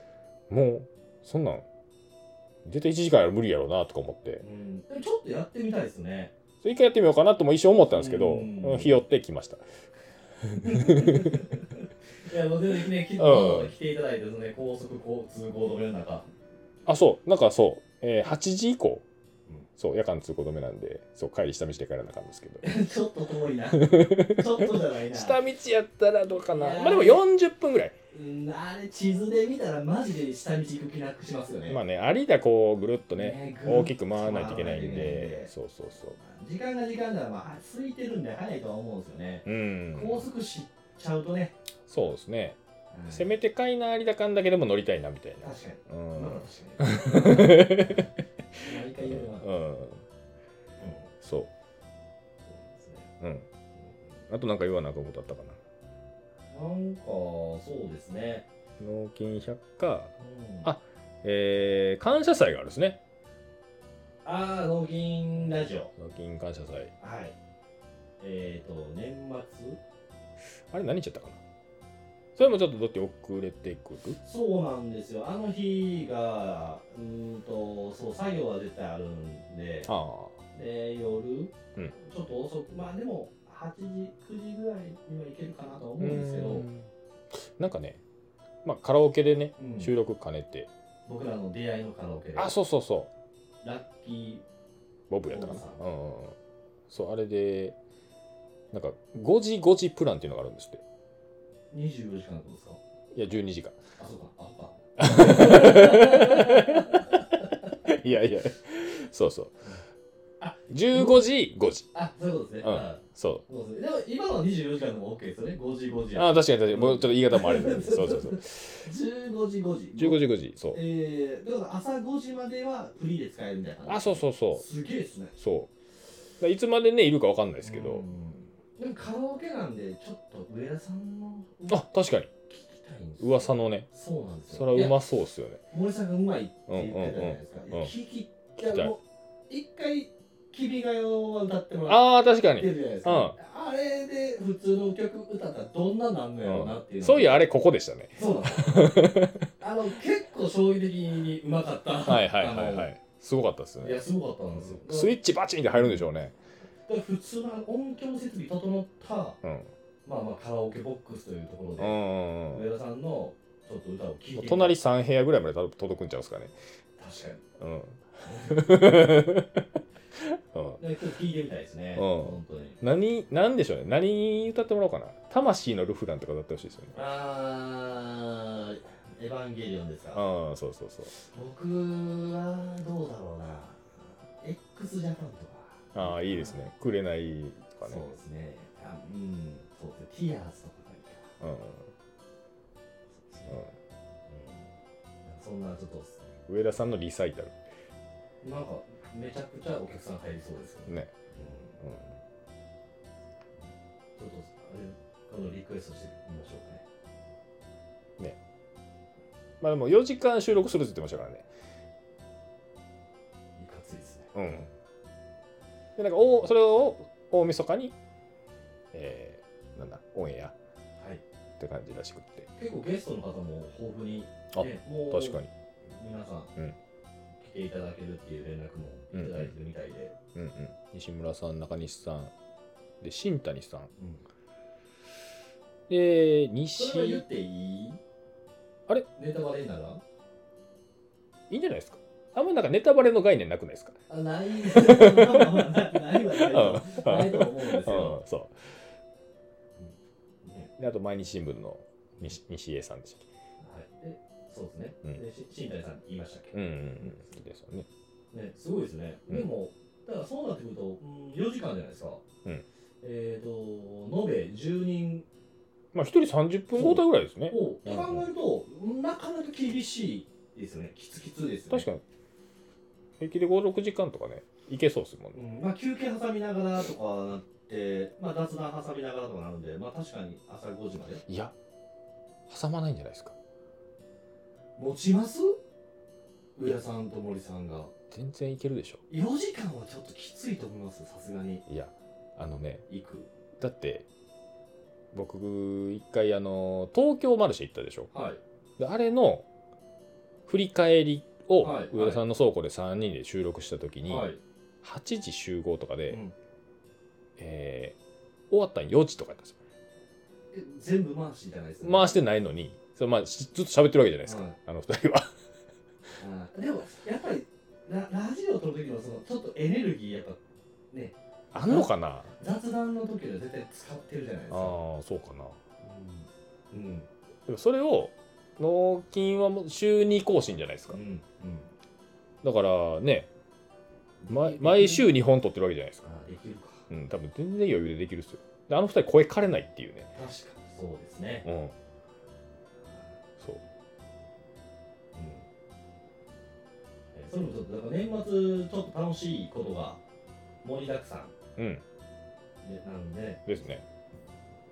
もうそんなん絶対1時間やら無理やろうなとか思ってうんでもちょっとやってみたいですね。それ一回やってみようかなとも一瞬思ったんですけど、うんうん日よってきました。いや、もう全然ね、きうん来ていただいてですね、高速交通行止めの中。あそうなんかそう、えー8時以降、うんそう夜間通行止めなんでそう帰り下道で帰らなあかんですけどちょっと遠いな。ちょっとじゃないな。下道やったらどうかないやーまあでも40分ぐらい、うん、あれ、地図で見たらマジで下道行く気なくしますよね。まあね有田こうぐるっとねねぐるっと大きく回らないといけないん回らないといけないんででそうそうそう時間が時間だら、まあ、空いてるんで早いとは思うんですよね。うん高速知っちゃうとね。そうですねうんせめてかいな有田間だけでも乗りたいなみたいな確かに。うまん、あ確かに。毎う回言うのは。うんん、そそうですねううんあとなんか言わなあかんことあったかななんか、そうですね。納金百科うんあえー、感謝祭があるんですねあー、納金ラジオ。納金感謝祭はい。えっ、ー、と、年末あれ何言っちゃったかなそれもちょっとどっち遅れてくるそうなんですよ。あの日が、うーんと、そう、作業は絶対あるんで、あで、夜、うんちょっと遅く、まあでも、8時、9時ぐらいには行けるかなとあは思うんですけど、なんかね、まあ、カラオケでねうん収録兼ねて、僕らの出会いのカラオケで、あそうそうそラッキうボブやったかなボうブさんうんうんそうあれでなんか5時5時プランっていうのがあるんですってー24時間のことですかいや12時間あ、そうか、あそう か。いやいやそうそうあ15時5時あ、そういうことですね。うんあそそうですね。でも、今の24時間でも OK ですよね。5時、5時うや。あ確かに確かにもうちょっと言い方もあれだけどそうそうそう 15時、5時。 15時。時5時そうえー、だから朝5時まではフリーで使えるみたいな感じ。あそうそうそうすげえですね。そうだいつまでねいるかわかんないですけうどんでもカラオケなんでちょっと上田さんのあ確かに聞きたいんですよ噂のねそうなんですよそれはういやまそうっすよね森さんがうまいって言ってたじゃないですんか、うんうんいや聞き聞きたやいもう一回「君が代」は歌ってもらっああ確かてに、るじゃないですか、あれで普通の曲歌ったらどんななんのやろうなっていうのがそういやあれここでしたねそう なんですよあの結構衝撃的にうまかったはいはいはいはあいすごかったですのねいやすごかったんですよスイッチバチンって入るんでしょうね。だから普通の音響設備整った、うん。まあ、まあカラオケボックスというところうで、んうんうん上田さんのちょっと歌を聴いて隣確3部屋ぐらいまで多分届くんちゃうんですかね。かうん。 うんにでちょっと聴いてみたいですね、うん本当に何、なんでしょうね。何歌ってもらおうかな。魂のルフランとか歌ってほしいですよね。あーエヴァンゲリオンですかうん、そうそうそう。僕はどうだろうな x ジャパンとかああ、いいですね。くれないとかねそ。うですねあうんそうですねティアーズとかがいいかなうん。そうですねうんそんなちょっとですねうん上田さんのリサイタなんかめちゃくちゃお客さん入りそうですよル。ね、ね。うんうんちょっとあれ今度リクエストしてみましょうかねまあでも4時間収録するって言ってましたからね。いかついですねうん。で、なんか、おそれを大晦日に、えー、なんだ、オンエア。はいって感じらしくって結構ゲストの方も豊富に、ね、あもう確かに皆さん、うん来ていただけるっていう連絡もいただいてるみたいで、うんうん西村さん中西さんで新谷さんうんでそれは西い言っていいあれネタバレにならんいんじゃないですかあんまなんかネタバレの概念なくないですかあないないはな いうとんないと思うんですうよん、そねうであと毎日新聞の西西江さんでしたっはい、でそうですね、うんでし新谷さん言いましたっけ、けうんうんうん好きですよねね、すごいですね、うんでもだからそうなってくると、うん、4時間じゃないですか、うんえっ、と延べ10人まあ一人30分交代ぐらいですねを考うんえると、なかなか厳しいですねきつきつですね確かに平気で56時間とかねいけそうですもんねうんまあ、休憩挟みながらとかなって、まあ、雑談挟みながらとかなるんで、まあ、確かに朝5時までいや挟まないんじゃないですか持ちます上田さんと森さんが全然いけるでしょ4時間はちょっときついと思いますさすがにいやあのね行くだって僕一回あの東京マルシェ行ったでしょはいであれの振り返りをはい上田さんの倉庫で3人で収録した時にはい、 8時集合とかで、うんえー終わったの4時とかやったんですよえ全部回しじゃないです回してないのにそれまあしずっと喋ってるわけじゃないですか、はいあの2人は うんでもやっぱりララジオを撮る時のそのちょっとエネルギーやっぱねあんのかな雑談の時は絶対使ってるじゃないですああかーそうかなうんうんでもそれを納金はもう週2更新じゃないですかうんだからねうん毎毎週2本撮ってるわけじゃないですかあーできるかうん、多分全然余裕でできるっすよ。で、あの二人声枯れないっていうね。確かにそうですねうん。そう。うんえそれもちょっとだから年末ちょっと楽しいことが盛りだくさんうん。でなので、ですね。うん